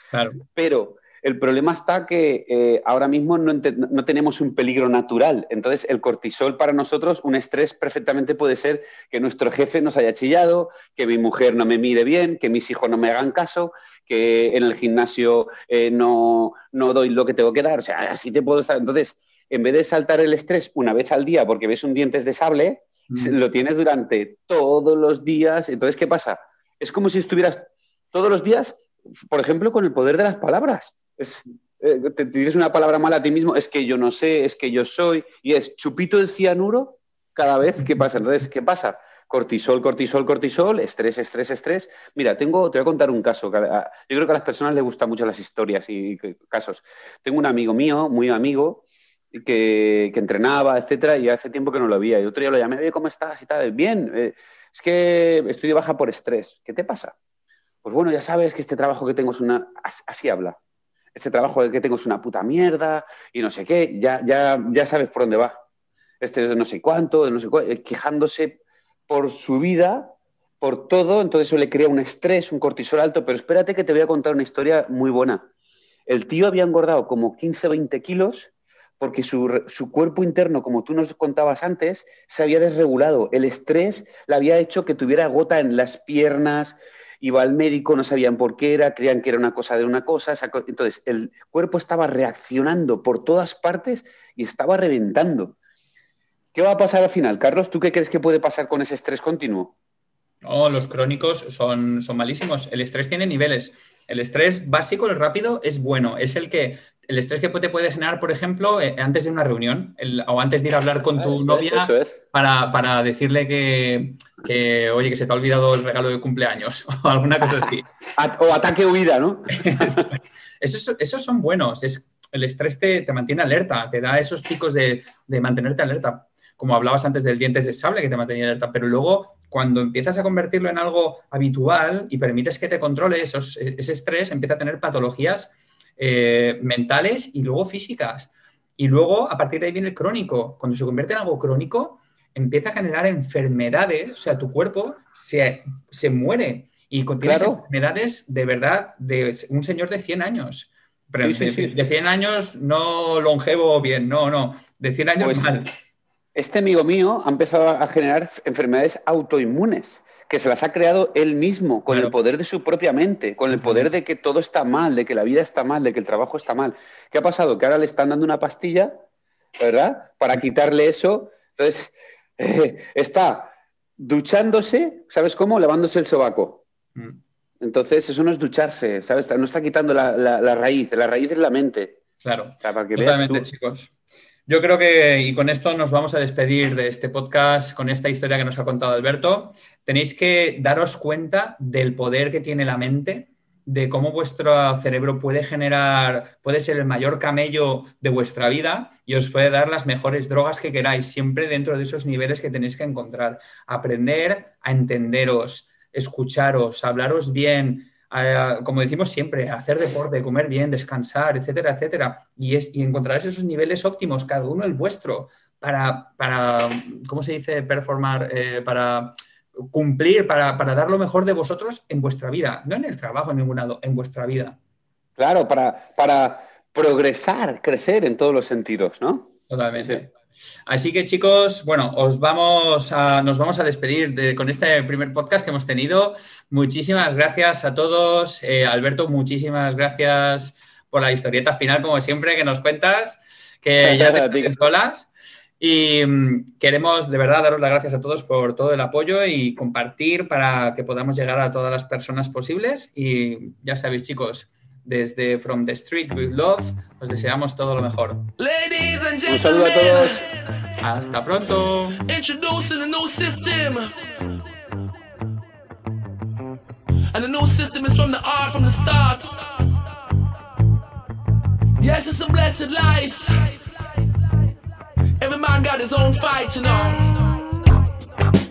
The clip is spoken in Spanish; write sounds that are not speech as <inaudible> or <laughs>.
Pero el problema está que eh, ahora mismo no, tenemos un peligro natural. Entonces, el cortisol para nosotros, un estrés perfectamente puede ser que nuestro jefe nos haya chillado, que mi mujer no me mire bien, que mis hijos no me hagan caso, que en el gimnasio eh, no, no, doy lo que tengo que dar. O sea, así te puedo estar. Entonces, en vez de saltar el estrés una vez al día porque ves un dientes de sable, lo tienes durante todos los días. Entonces, ¿qué pasa? Es como si estuvieras todos los días, por ejemplo, con el poder de las palabras. Es, eh, te dices una palabra mala a ti mismo, es que yo no sé, es que yo soy, y es chupito de cianuro cada vez que pasa. Entonces, ¿qué pasa? cortisol, cortisol, cortisol, estrés, estrés, estrés. Mira, tengo, te voy a contar un caso. Yo creo que a las personas les gustan mucho las historias y casos. Tengo un amigo mío, muy amigo, que, entrenaba, etcétera, y hace tiempo que no lo había. Y otro día lo llamé, oye, ¿cómo estás? Y tal. Bien, eh, es que estoy de baja por estrés. ¿Qué te pasa? Pues bueno, ya sabes que este trabajo que tengo es una... Así habla. Este trabajo que tengo es una puta mierda y no sé qué. Ya, ya, ya sabes por dónde va. Este es de no sé cuánto, de no sé cuánto, eh, quejándose por su vida, por todo. Entonces eso le crea un estrés, un cortisol alto. Pero espérate que te voy a contar una historia muy buena. El tío había engordado como 15, 20 kilos porque su, cuerpo interno, como tú nos contabas antes, se había desregulado. El estrés le había hecho que tuviera gota en las piernas, iba al médico, no sabían por qué era, creían que era una cosa de una cosa. Entonces, el cuerpo estaba reaccionando por todas partes y estaba reventando. ¿Qué va a pasar al final? Carlos, ¿tú qué crees que puede pasar con ese estrés continuo? No, los crónicos son, son malísimos. El estrés tiene niveles. El estrés básico, el rápido, es bueno. Es el que el estrés que te puede generar, por ejemplo, eh, antes de una reunión o antes de ir a hablar con tu novia para, decirle que, oye, que se te ha olvidado el regalo de cumpleaños <laughs> o alguna cosa así. <laughs> o ataque huida, ¿no? <laughs> esos, son buenos. Es, el estrés te, mantiene alerta, te da esos picos de, mantenerte alerta. Como hablabas antes del dientes de sable que te mantenía alerta, pero luego cuando empiezas a convertirlo en algo habitual y permites que te controle ese estrés, empieza a tener patologías eh, mentales y luego físicas. Y luego, a partir de ahí viene el crónico. Cuando se convierte en algo crónico, empieza a generar enfermedades, o sea, tu cuerpo se, muere y contiene enfermedades de verdad de un señor de 100 años. Pero de, 100 años no longevo bien, no, no, de 100 años pues mal. Este amigo mío ha empezado a generar enfermedades autoinmunes que se las ha creado él mismo, con el poder de su propia mente, con el poder de que todo está mal, de que la vida está mal, de que el trabajo está mal. ¿Qué ha pasado? Que ahora le están dando una pastilla, ¿verdad? Para quitarle eso. Entonces, <laughs> eh, está duchándose, ¿sabes cómo? Lavándose el sobaco. Mm. Entonces, eso no es ducharse, ¿sabes? No está quitando la, raíz, la raíz es la mente. Claro, totalmente, chicos. Yo creo que, y con esto nos vamos a despedir de este podcast, con esta historia que nos ha contado Alberto. Tenéis que daros cuenta del poder que tiene la mente, de cómo vuestro cerebro puede generar, puede ser el mayor camello de vuestra vida y os puede dar las mejores drogas que queráis, siempre dentro de esos niveles que tenéis que encontrar. Aprender a entenderos, escucharos, hablaros bien, como decimos siempre, hacer deporte, comer bien, descansar, etcétera, etcétera. Y, es, y encontrar esos niveles óptimos, cada uno el vuestro, para, para ¿cómo se dice? Performar, eh, para cumplir, para, dar lo mejor de vosotros en vuestra vida, no en el trabajo en ningún lado, en vuestra vida. Claro, para, para progresar, crecer en todos los sentidos, ¿no? Totalmente. Así que chicos, bueno, os vamos a, nos vamos a despedir con este primer podcast que hemos tenido. Muchísimas gracias a todos. Eh, Alberto, muchísimas gracias por la historieta final, como siempre, que nos cuentas, que <laughs> ya te tienes solas. Y mm, queremos de verdad daros las gracias a todos por todo el apoyo y compartir para que podamos llegar a todas las personas posibles. Y ya sabéis, chicos, desde From the Street with Love, os deseamos todo lo mejor. Un saludo a todos. Hasta pronto. Introducing a new system. And the new system is from the art from the start. Yes, it's a blessed life. Every man got his own fight, you know.